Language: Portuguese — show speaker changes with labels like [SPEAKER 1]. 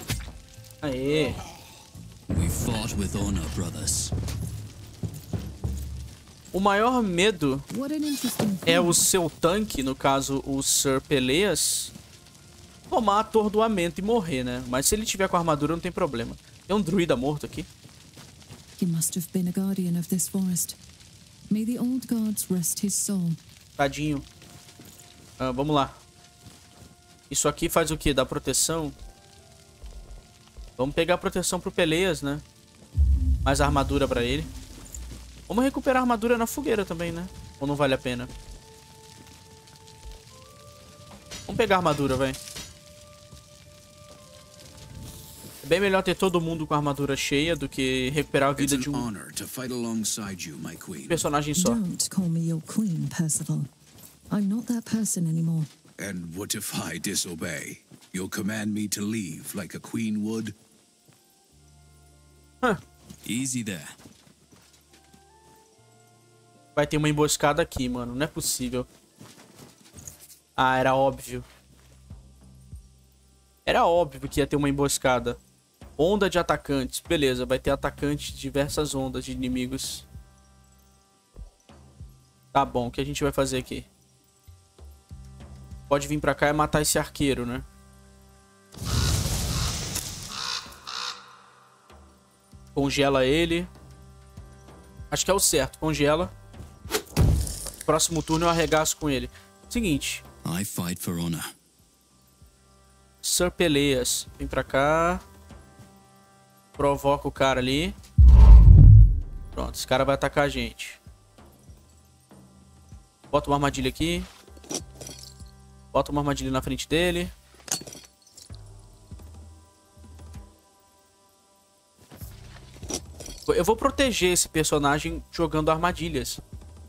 [SPEAKER 1] Aê.
[SPEAKER 2] We fought with honor, brothers.
[SPEAKER 1] O maior medo é o seu tanque, no caso o Sir Peleas, tomar atordoamento e morrer, né? Mas se ele tiver com armadura não tem problema. Tem um druida morto aqui. Tadinho. Ah, vamos lá. Isso aqui faz o que? Dá proteção? Vamos pegar proteção pro Peleas, né? Mais armadura pra ele. Vamos recuperar a armadura na fogueira também, né? Ou não vale a pena? Vamos pegar a armadura, velho. É bem melhor ter todo mundo com a armadura cheia do que recuperar a vida de um personagem só.
[SPEAKER 3] Don't call me your queen, Percival. I'm not that person anymore.
[SPEAKER 4] And what if I disobey? You'll command me to leave like a queen would?
[SPEAKER 2] Easy there.
[SPEAKER 1] Vai ter uma emboscada aqui, mano. Não é possível. Ah, era óbvio. Era óbvio que ia ter uma emboscada. Onda de atacantes. Beleza, vai ter atacantes de diversas ondas de inimigos. Tá bom, o que a gente vai fazer aqui? Pode vir pra cá e matar esse arqueiro, né? Congela ele. Acho que é o certo. Congela. Próximo turno eu arregaço com ele. Seguinte.
[SPEAKER 2] I fight for honor.
[SPEAKER 1] Sir Peleas. Vem pra cá. Provoca o cara ali. Pronto, esse cara vai atacar a gente. Bota uma armadilha aqui. Bota uma armadilha na frente dele. Eu vou proteger esse personagem jogando armadilhas.